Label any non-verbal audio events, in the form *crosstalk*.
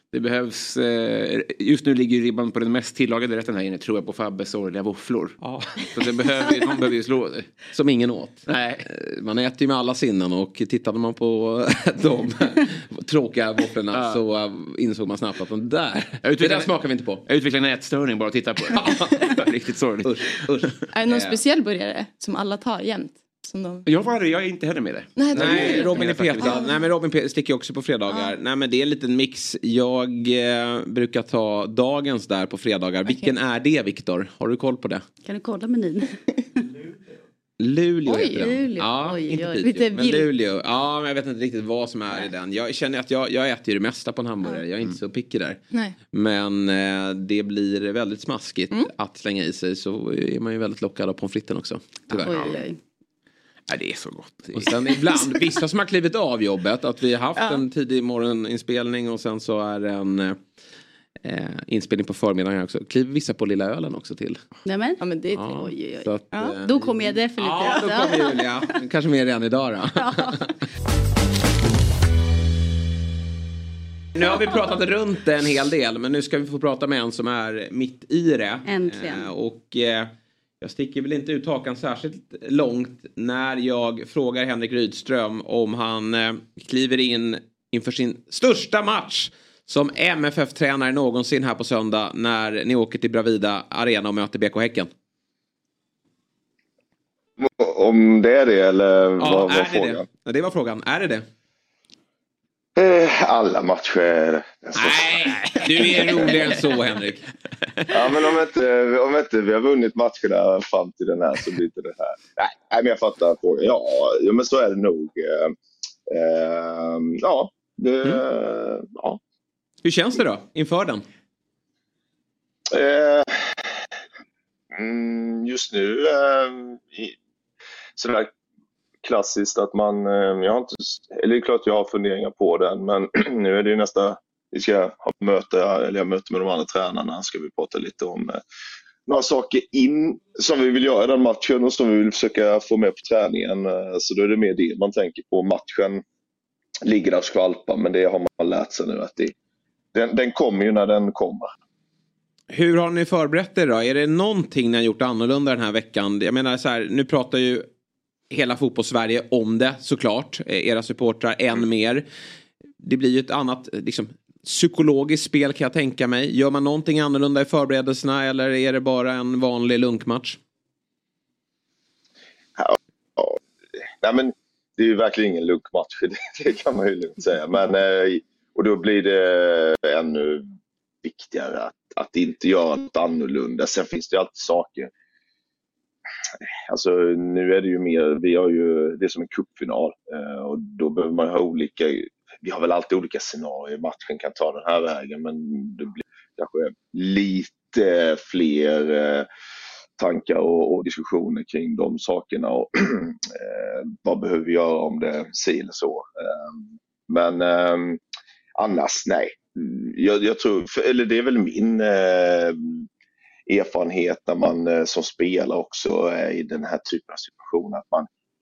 Det behövs, eh, just nu ligger ribban på den mest tillagade rätten här inne tror jag på Fabbes sorgliga våfflor. Ja. Så det behöver, ju- någon behöver ju slå det. Som ingen åt. Nej. Eh, Man äter ju med alla sinnen och tittade man på *laughs* de tråkiga våfflorna Ja. så eh, insåg man snabbt att den där, det utvecklar- där smakar vi inte på. Jag utvecklar en ätstörning bara att titta på *laughs* det. *laughs* Riktigt sorgligt. Usch, usch. Är det någon speciell burgare som alla tar jämt? Som de... Jag, var, jag är inte heller med det. Nej, Nej, Robin är petad. inte. Nej, men Robin sticker också på fredagar. Nej, men det är en liten mix. Jag eh, brukar ta dagens där på fredagar. Vilken är det, Viktor? Har du koll på det? Kan du kolla menyn? Luleå Oj, heter den. Luleå. Ja, Oj, inte oj. Piteå. Men. Luleå. Ja, men jag vet inte riktigt vad som är i den. Jag känner att jag, jag äter ju det mesta på en hamburgare. Jag är inte så picky där. Nej. Men eh, det blir väldigt smaskigt Mm. att slänga i sig. Så är man ju väldigt lockad av pommes fritesen också. Tyvärr. Nej, det är så gott. Och sen ibland, vissa som har klivit av jobbet, att vi har haft en tidig morgoninspelning och sen så är det en eh, inspelning på förmiddagen också. Kliver vissa på lilla ölen också till. Nämen. Ja men det är Ja, Oj, oj, oj. så att, Ja, eh, Då kommer jag definitivt. Ja, då kommer Julia. Kanske mer redan idag då. Nu har vi pratat runt det en hel del men nu ska vi få prata med en som är mitt i det. Äntligen. Eh, och eh, Jag sticker väl inte ut hakan särskilt långt när jag frågar Henrik Rydström om han eh, kliver in inför sin största match som MFF-tränare någonsin här på söndag när ni åker till Bravida Arena och möter BK Häcken. Om det är det eller Ja, vad var är det frågan? det? Ja, det var frågan. Är det det? Eh, Alla matcher. Nej, du är roligare än så Henrik. Ja, men om inte, om inte vi har vunnit matcherna fram till den här så blir det det här. Nej, men jag fattar frågan. Ja, men så är det nog. Eh, eh, ja, det, Mm. ja. Hur känns det då inför den? Eh, mm, just nu, sådär klassiskt att man, eh, jag har inte, eller det är klart jag har funderingar på den, men *clears throat* nu är det ju nästa, vi ska ha möte, eller jag möter med de andra tränarna, ska vi prata lite om eh, några saker in som vi vill göra i den matchen och som vi vill försöka få med på träningen. Eh, så då är det mer det man tänker på. Matchen ligger där och skvalpar, men det har man lärt sig nu att det, den, den kommer ju när den kommer. Hur har ni förberett er då? Är det någonting ni har gjort annorlunda den här veckan? Jag menar så här, nu pratar ju hela fotbollssverige om det såklart. Eh, era supportrar än mer. Det blir ju ett annat liksom, psykologiskt spel kan jag tänka mig. Gör man någonting annorlunda i förberedelserna eller är det bara en vanlig lunkmatch? Nej, men det är ju verkligen ingen lunkmatch, *laughs* det, kan man ju lugnt säga. Men, eh, och då blir det ännu viktigare att, att inte göra något annorlunda. Sen finns det ju alltid saker. Alltså nu är det ju mer, vi har ju, det är som en cupfinal eh, och då behöver man ha olika, vi har väl alltid olika scenarier. Matchen kan ta den här vägen men det blir kanske lite fler eh, tankar och, och diskussioner kring de sakerna. Och, *clears throat* eh, vad behöver vi göra om det är si eller så. Eh, men eh, annars, nej. Jag, jag tror, för, eller det är väl min eh, erfarenhet när man eh, som spelare också är i den här typen av situationer. Att man